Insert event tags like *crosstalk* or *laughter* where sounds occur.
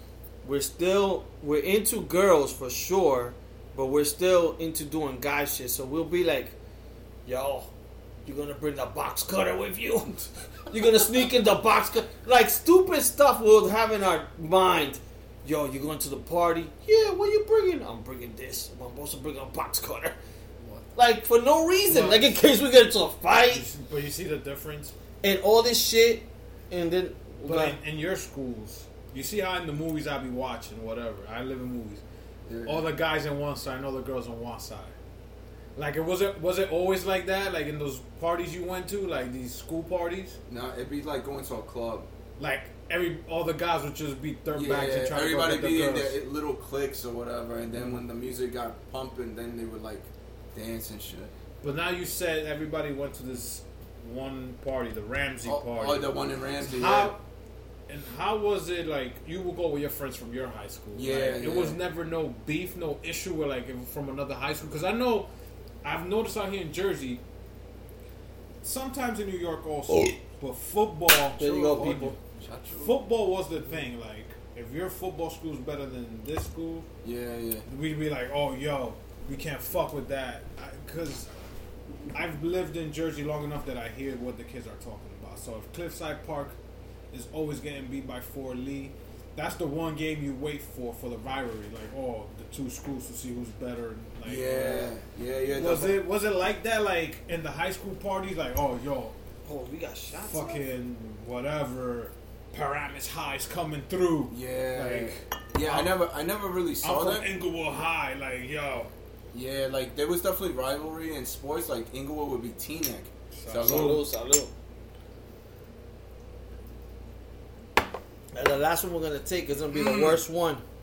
we're still we're into girls for sure, but we're still into doing guy shit. So we'll be like, yo, you're gonna bring the box cutter with you. *laughs* you're gonna sneak in the box cutter, like stupid stuff we'll have in our mind. Yo, you going to the party? Yeah, what you bringing? I'm bringing this. I'm supposed to bring a box cutter. Like for no reason, Well- like in case we get into a fight but you see the difference. and all this shit, and then But in, in your schools, you see how in the movies I be watching, whatever. I live in movies. Yeah. All the guys on one side, and all the girls on one side. Like it was it was it always like that? Like in those parties you went to, like these school parties, No, it'd be like going to a club. like every all the guys would just be third Yeah, backs and try everybody to go be in the girls. their little cliques or whatever, and then mm-hmm. when the music got pumping, then they would like dance and shit. But now you said everybody went to this one party, the Ramsey Oh, oh party. oh, the one in Ramsey. How and how was it like? You would go with your friends from your high school. Yeah, right? It was never no beef, no issue with like from another high school. Because I know, I've noticed out here in Jersey. Sometimes in New York also, oh. but football. There you go, people. Yeah. Shut your- Football was the thing. Like if your football school's better than this school, Yeah, yeah. we'd be like, oh, yo, we can't fuck with that. Because I've lived in Jersey long enough that I hear what the kids are talking about. So if Cliffside Park is always getting beat by Fort Lee, that's the one game you wait for for the rivalry. Like, oh, the two schools to see who's better. Like, Yeah, yeah, yeah. Was it was it like that? Like in the high school parties, like, oh, yo, oh, we got shots. fucking whatever, Paramus High's coming through. Yeah, Like, yeah. I never, I never really saw I'm from that. Englewood High. Like, yo, Yeah, like there was definitely rivalry in sports. Like Englewood would be Teaneck. Salud. Salud, salud. And the last one we're gonna take is gonna be the mm. worst one.